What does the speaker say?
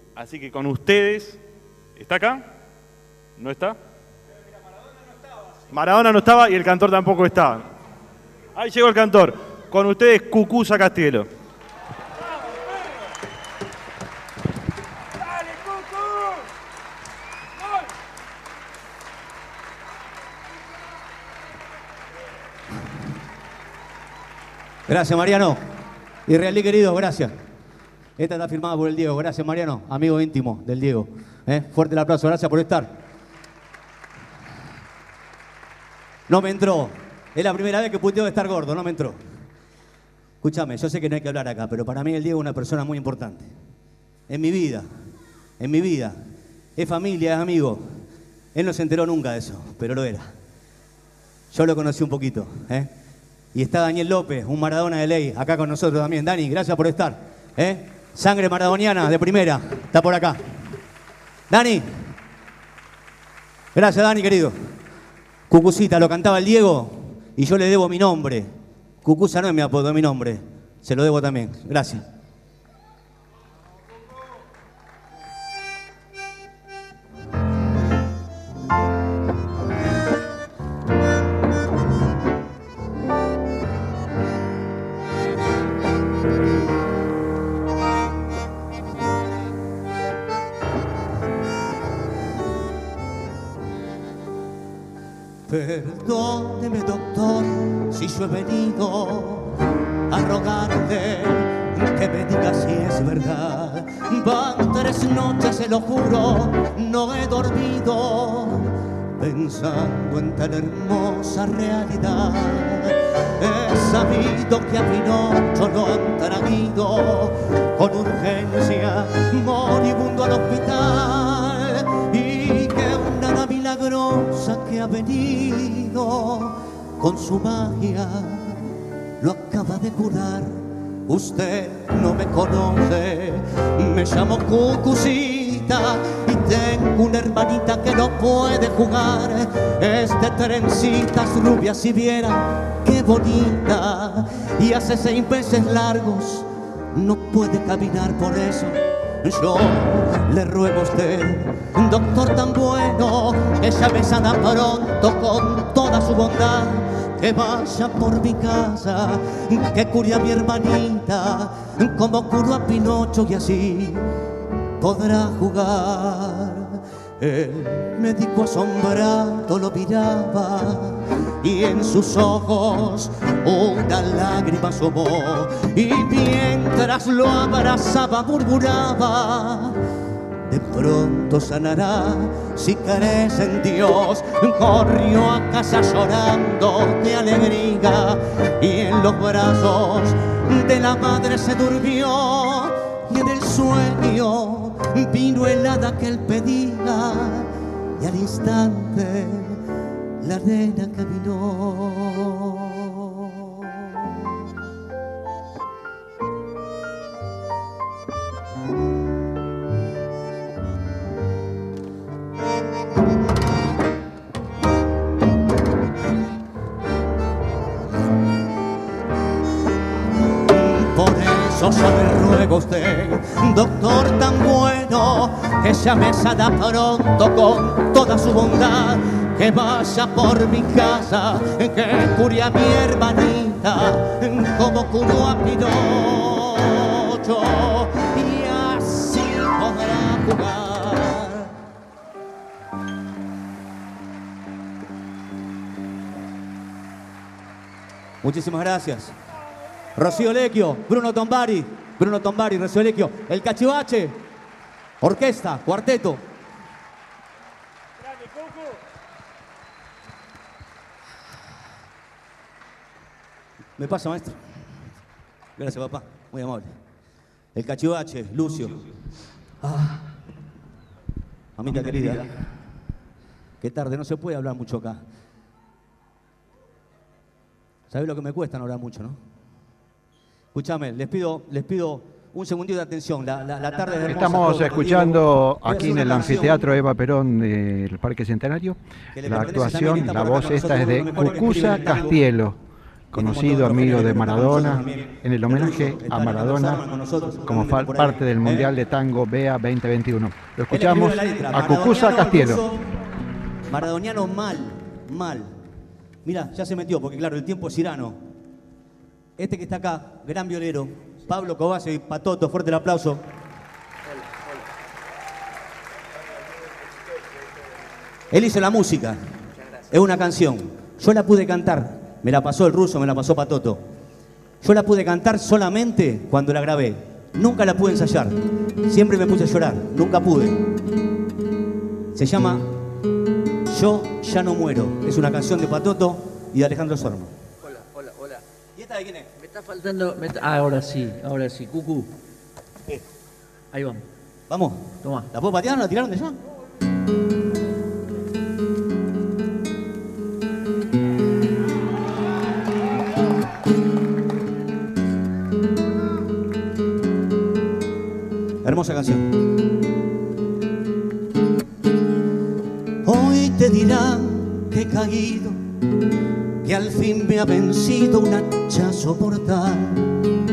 Así que con ustedes, ¿está acá? ¿No está? Maradona no estaba y el cantor tampoco estaba. Ahí llegó el cantor. Con ustedes, Cucuza Castielo. Gracias, Mariano. Y Realí, querido, gracias. Esta está firmada por el Diego. Gracias, Mariano, amigo íntimo del Diego. ¿Eh? Fuerte el aplauso, gracias por estar. No me entró. Es la primera vez que puteo de estar gordo, no me entró. Escúchame, yo sé que no hay que hablar acá, pero para mí el Diego es una persona muy importante. En mi vida, en mi vida. Es familia, es amigo. Él no se enteró nunca de eso, pero lo era. Yo lo conocí un poquito. ¿eh? Y está Daniel López, un Maradona de ley, acá con nosotros también. Dani, gracias por estar. ¿eh? Sangre maradoniana de primera, está por acá. Dani. Gracias, Dani, querido. Cucucita, lo cantaba el Diego y yo le debo mi nombre. Cucusa no es mi apodo, mi nombre. Se lo debo también. Gracias. Perdóneme, yo he venido a rogarle que me diga si es verdad. Van tres noches, se lo juro, no he dormido pensando en tan hermosa realidad. He sabido que a Pinocho lo han traído con urgencia, moribundo al hospital y que una milagrosa que ha venido con su magia lo acaba de curar. Usted no me conoce, me llamo Cucucita y tengo una hermanita que no puede jugar. Es de trencitas rubias, si viera qué bonita. Y hace seis meses largos no puede caminar por eso. Yo le ruego a usted, doctor tan bueno, que llame sana pronto con toda su bondad que vaya por mi casa, que cure a mi hermanita, como curó a Pinocho y así podrá jugar. El médico asombrado lo miraba y en sus ojos una lágrima asomó y mientras lo abrazaba murmuraba de pronto sanará si crees en Dios. Corrió a casa llorando de alegría y en los brazos de la madre se durmió y en el sueño vino el hada que él pedía y al instante la nena caminó. Usted, doctor tan bueno, que llame sana pronto con toda su bondad, que vaya por mi casa, que cure a mi hermanita, como curó a Pinocho, y así podrá jugar. Muchísimas gracias. Rocío Lequio, Bruno Tombari, Bruno Tombari, Lequio, El Cachivache, Orquesta, Cuarteto. Me pasa, maestro. Gracias, papá. Muy amable. El Cachivache, Lucio. Ah. Querida. Qué tarde, no se puede hablar mucho acá. ¿Sabés lo que me cuesta no hablar mucho, no? Escúchame, les pido, les pido un segundito de atención. La, la- la tarde es Estamos escuchando aquí en el anfiteatro Eva Perón del Parque Centenario. La actuación, la voz esta es de Cucusa. Castielo, conocido otros amigo de Maradona, en el homenaje a Maradona como parte del ¿Eh? Mundial de Tango BEA 2021. Lo escuchamos a Cucusa Castielo. Maradoniano mal, mal. Mira, ya se metió, porque claro, el tiempo es tirano. Este que está acá, gran violero, Pablo Cobacio y Patoto, fuerte el aplauso. Él hizo la música, es una canción. Yo la pude cantar, me la pasó el ruso, me la pasó Patoto. Yo la pude cantar solamente cuando la grabé. Nunca la pude ensayar. Siempre me puse a llorar. Nunca pude. Se llama Yo ya no muero. Es una canción de Patoto y de Alejandro Sorma. Esta de quién es? Me está faltando. me está- ah, ahora sí, ahora sí. Cucu. Ahí vamos. Vamos. Toma. ¿La puedo patear? ¿La tiraron de allá? Hermosa canción. Hoy te dirán que he caído, que al fin me ha vencido un hachazo mortal.